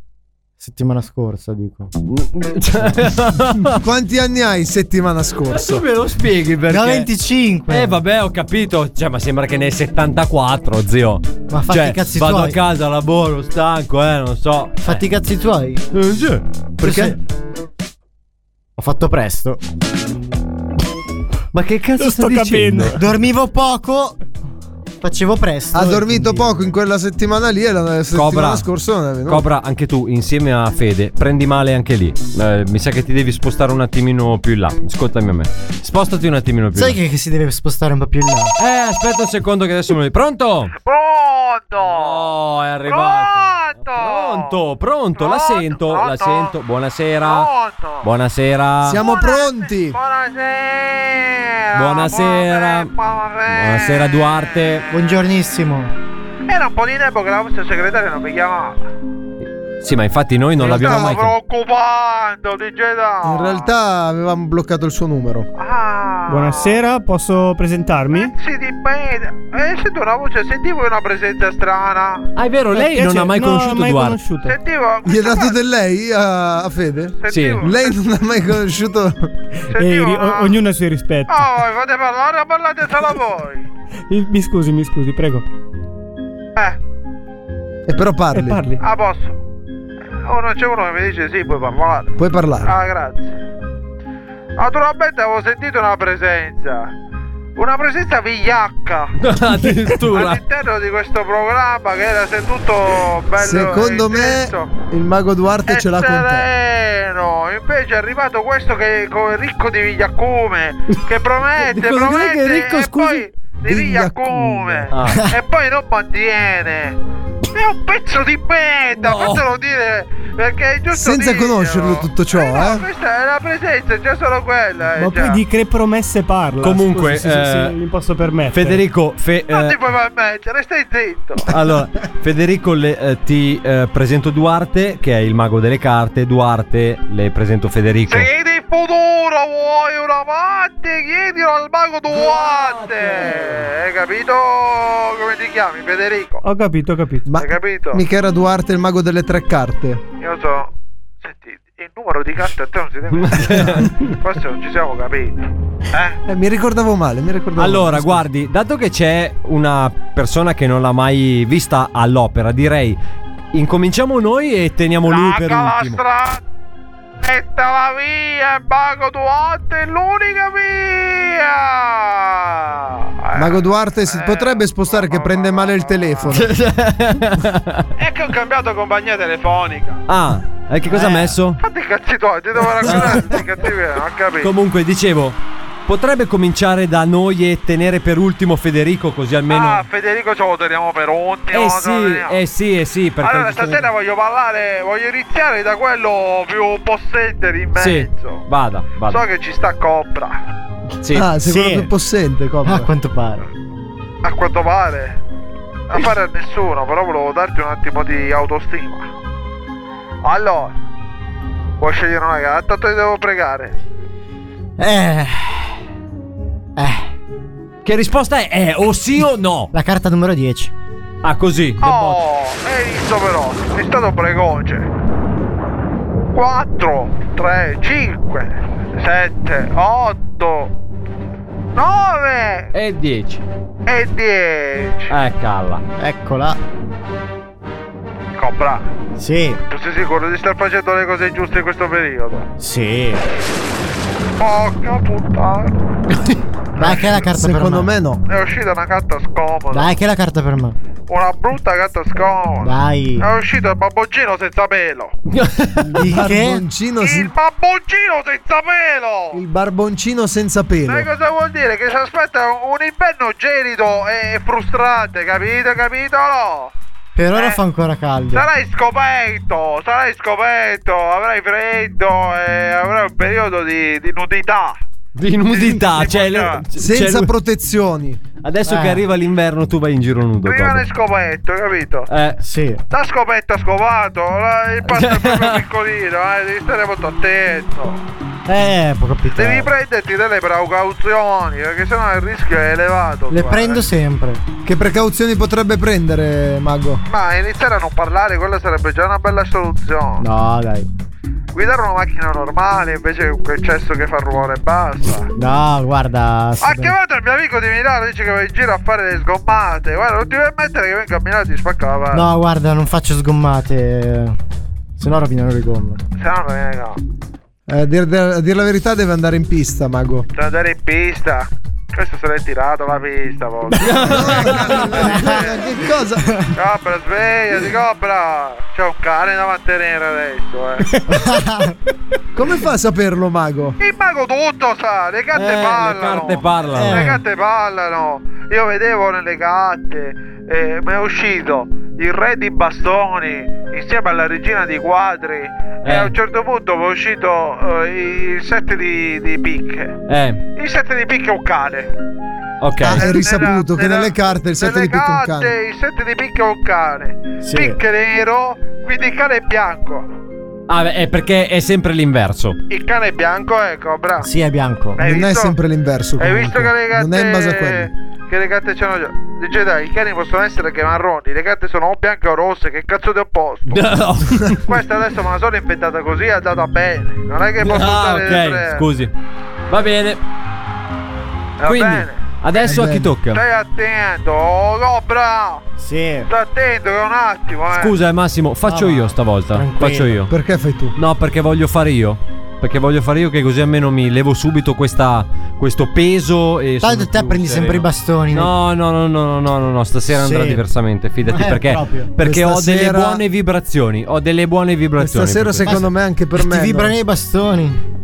Settimana scorsa, dico. Quanti anni hai settimana scorsa? me lo spieghi perché? Ne ho 25. Eh vabbè, ho capito. Cioè, ma sembra che ne hai 74, zio. Ma fatti cioè, i cazzi vado tuoi. a casa, lavoro, stanco, eh, non so. Eh, Fatti i cazzi tuoi. Perché? Ho fatto presto. Ma che cazzo Lo sta dicendo? Dormivo poco. Facevo presto. Ha dormito poco in quella settimana lì e la settimana Cobra. scorsa non è venuto. Cobra, anche tu, insieme a Fede, prendi male anche lì. Eh, mi sa che ti devi spostare un attimino più in là. Ascoltami a me. Spostati un attimino più Sai in che, che si deve spostare un po' più in là? là. Eh, aspetta un secondo che adesso me lo... Pronto? Pronto? Oh, è arrivato. Pronto? Pronto, la sento, la sento. Buonasera. Pronto? Ah. Buonasera. Siamo pronti. Eh. Buonasera. Buonasera. Buonasera Duarte. Buongiornissimo. Era un po' di tempo che la vostra segretaria non mi chiamava. Sì, ma infatti noi non l'abbiamo mai chiamato. preoccupando, DJ Da. In realtà avevamo bloccato il suo numero. Buonasera, posso presentarmi? Ah, Si dipende. Eh, sento una voce, sentivo una presenza strana. Ah, è vero, lei Eh, non cioè, ha mai no, conosciuto mai Duarte. conosciuto. Sentivo. Gli hai dato del lei a, a Fede? Sentivo. Sì. Lei non ha mai conosciuto. Ehi, ri- ah. o- ognuno ha i suoi rispetti. Oh, voi fate parlare, parlate solo voi. Eh, Mi scusi, mi scusi, prego. Eh, E però parli. E Eh, parli. a posto. Oh, non c'è uno che mi dice sì, puoi parlare. Puoi parlare. Ah, grazie. Naturalmente avevo sentito una presenza. Una presenza vigliacca. Addirittura. all'interno di questo programma che era seduto bello Secondo me intenso il mago Duarte e ce l'ha con te. sereno invece è arrivato questo che co- ricco di vigliaccume che promette Cosa cos'è promette che è ricco, e scusi? eh, poi di vigliaccume Ah. e poi non mantiene è un pezzo di merda fatelo dire perché è giusto Senza dirlo. conoscerlo tutto ciò, Eh no, eh. questa è la presenza è già solo quella eh, Ma già. poi di che promesse parla? Comunque, Scusi, se- se eh, mi posso permettere. Federico, fe- non eh, ti puoi permettere stai zitto Allora, Federico, le- eh, ti eh, presento Duarte, che è il mago delle carte. Duarte, le presento Federico. Chiedi il futuro, vuoi una parte? Chiedilo al mago Duarte! Eh, Hai capito come ti chiami, Federico? Ho capito, ho capito. Ma Hai capito? mica era Duarte il mago delle tre carte. Io so. Senti, il numero di carta a te non si deve. Forse non ci siamo capiti. Eh? Eh, mi ricordavo male, mi ricordavo Allora, male. guardi, dato che c'è una persona che non l'ha mai vista all'opera, direi incominciamo noi e teniamo lui per Sacca la ultimo. strada! Mettala via, il mago Duarte è l'unica via! Eh, Mago Duarte si potrebbe spostare che prende male il telefono. È che ho cambiato compagnia telefonica. ah, eh, che cosa ha messo? Fatti i cazzi tuoi, ti devo raccontare questi cattivi, non ho capito. Comunque, dicevo, potrebbe cominciare da noi e tenere per ultimo Federico, così almeno. Ah, Federico ce lo teniamo per ultimo. eh ce lo sì, teniamo. eh sì, eh sì, perché. allora, giustamente- stasera voglio parlare, voglio iniziare da quello più possente di Sì, mezzo. vada, So vada. che ci sta Cobra, Sì. Ah, sei Sì. quello più possente, Cobra. Ah, Ah, A quanto pare. a quanto pare. Non fare a nessuno, però volevo darti un attimo di autostima. Allora, vuoi scegliere una gara? Tanto ti devo pregare. Eh. Eh. Che risposta è? Eh, o sì o no? La carta numero 10. Ah, così. del botto. Oh, hai visto però, è stato precoce. 4, 3, 5, 7, 8, 9 E 10. e 10. Eh, calla. Eccola. Cobra, Sì. tu sei sicuro di star facendo le cose giuste in questo periodo? Sì. Porca puttana. Dai che è la carta Secondo per me. me no. eh. È uscita una carta scomoda. Dai che è la carta per me. Una brutta carta scomoda. Dai. È uscito il babboncino senza pelo. Di che? Barboncino Il sen- babboncino senza pelo! il barboncino senza Sai pelo. cosa vuol dire? Che si aspetta un inverno gelido e frustrante, capito? Capito? No? Per ora fa ancora caldo. Sarai scoperto, sarai scoperto, avrai freddo e avrai un periodo di, di nudità. Di nudità, cioè, le- c- Senza c'è lui- protezioni. Adesso Eh. che arriva l'inverno tu vai in giro nudo. Prima l'hai Toby. scoperto, capito? Eh, sì. L'ha scoperto, ha scovato, la- il pasto è proprio piccolino, eh, devi stare molto attento. Eh, può capitare. Certo. Devi prenderti delle precauzioni, perché sennò il rischio è elevato. Le qua, prendo eh. sempre. Che precauzioni potrebbe prendere, Mago? Ma iniziare a non parlare, quella sarebbe già una bella soluzione. No, dai. Guidare una macchina normale invece che quel cesso che fa rumore e basta. No, guarda. Ha chiamato il mio amico di Milano, dice che va in giro a fare le sgommate. Guarda, non ti vuoi mettere che venga a Milano e ti spacca la parte. No, guarda, non faccio sgommate. Se no rovinano le gomme. Se no, non viene, no. Eh, a dir, a dir la verità, deve andare in pista, Mago. Devo andare in pista. Questo se l'è tirato la pista, poi. che cosa? Cobra, svegliati, Cobra! C'è un cane da mantenere adesso, eh. Come fa a saperlo, Mago? Il mago tutto sa, le Eh, gatte le parlano. carte parlano. Le Eh. gatte parlano. Io vedevo nelle gatte, eh, mi è uscito il re di bastoni insieme alla regina di quadri. E Eh. a un certo punto mi è uscito eh, il set di, di picche. Eh, Il set di picche è un cane. ok. Ah, Eh, è risaputo Nella- che nella- nelle carte il set nelle di picco un cane. gatte il set di picche è un cane. Sì. Picche nero, quindi il cane è bianco. Ah, beh, è perché è sempre l'inverso. Il cane è bianco, ecco, bravo. Sì, è bianco. Hai non è visto? sempre l'inverso. Hai comunque. visto che le gatte Non è in base a quello. Che le gatte c'hanno già. Dice dai, i cani possono essere che marroni, le gatte sono o bianche o rosse, che cazzo ti ho posto? Questa adesso me la sono inventata così è andata bene. Non è che posso Ah, usare le ok, tre. scusi. Va bene. Va Quindi, bene. adesso a chi tocca? Stai attento, oh no, bravo! Sì. Stai attento che è un attimo, eh! Scusa, eh, Massimo, faccio Ah, io stavolta. tranquillo. Faccio io. Perché fai tu? No, perché voglio fare io. Perché voglio fare io che così almeno mi levo subito questa, questo peso e Tanto sono te più prendi sempre i sereno. bastoni. No, no, no, no, no, no, no, no, stasera andrà Sì. diversamente, fidati, Eh, perché, proprio. perché ho Questa delle sera- buone vibrazioni, ho delle buone vibrazioni. Stasera, per questo. secondo me, anche per Ti me. vibra no. nei bastoni.